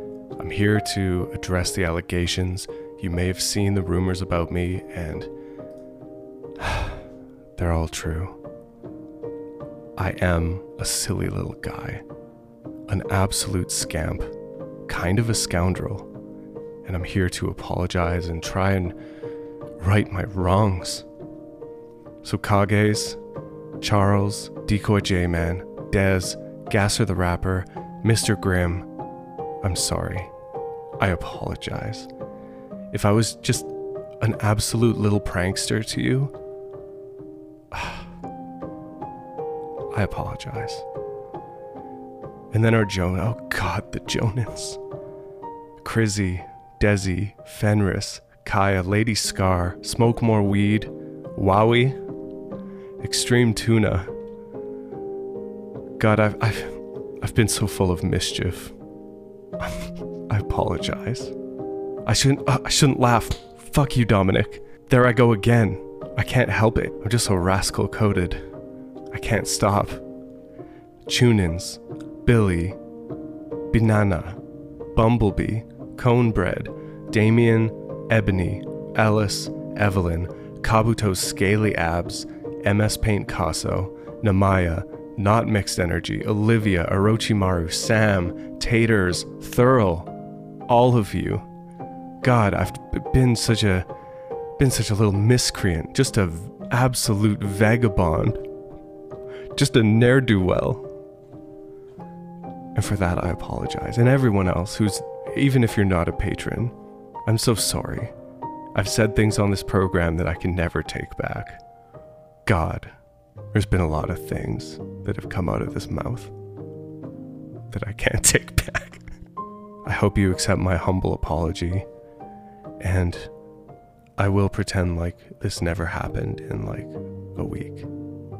I'm here to address the allegations. You may have seen the rumors about me, and they're all true. I am a silly little guy, an absolute scamp, kind of a scoundrel, and I'm here to apologize and try and right my wrongs. So, Kages, Charles, Decoy J Man, Dez, Gasser the Rapper, Mr. Grimm, I'm sorry. I apologize. If I was just an absolute little prankster to you, I apologize. And then our Joan, oh God, the Jonas. Crizzy, Desi, Fenris, Kaya, Lady Scar, Smoke More Weed, Wowie, Extreme Tuna. God, I've, I've, I've been so full of mischief. I apologize. I shouldn't, uh, I shouldn't laugh. Fuck you, Dominic. There I go again. I can't help it. I'm just so rascal coded. I can't stop. Tunins, Billy, Banana, Bumblebee, Conebread, Damien, Ebony, Ellis, Evelyn, Kabuto's Scaly Abs, MS Paint Casso, Namaya, Not Mixed Energy, Olivia, Orochimaru, Sam, Taters, Thurl, all of you. God, I've b- been such a been such a little miscreant, just a v- absolute vagabond just a ne'er do well. And for that, I apologize. And everyone else who's, even if you're not a patron, I'm so sorry. I've said things on this program that I can never take back. God, there's been a lot of things that have come out of this mouth that I can't take back. I hope you accept my humble apology, and I will pretend like this never happened in like a week.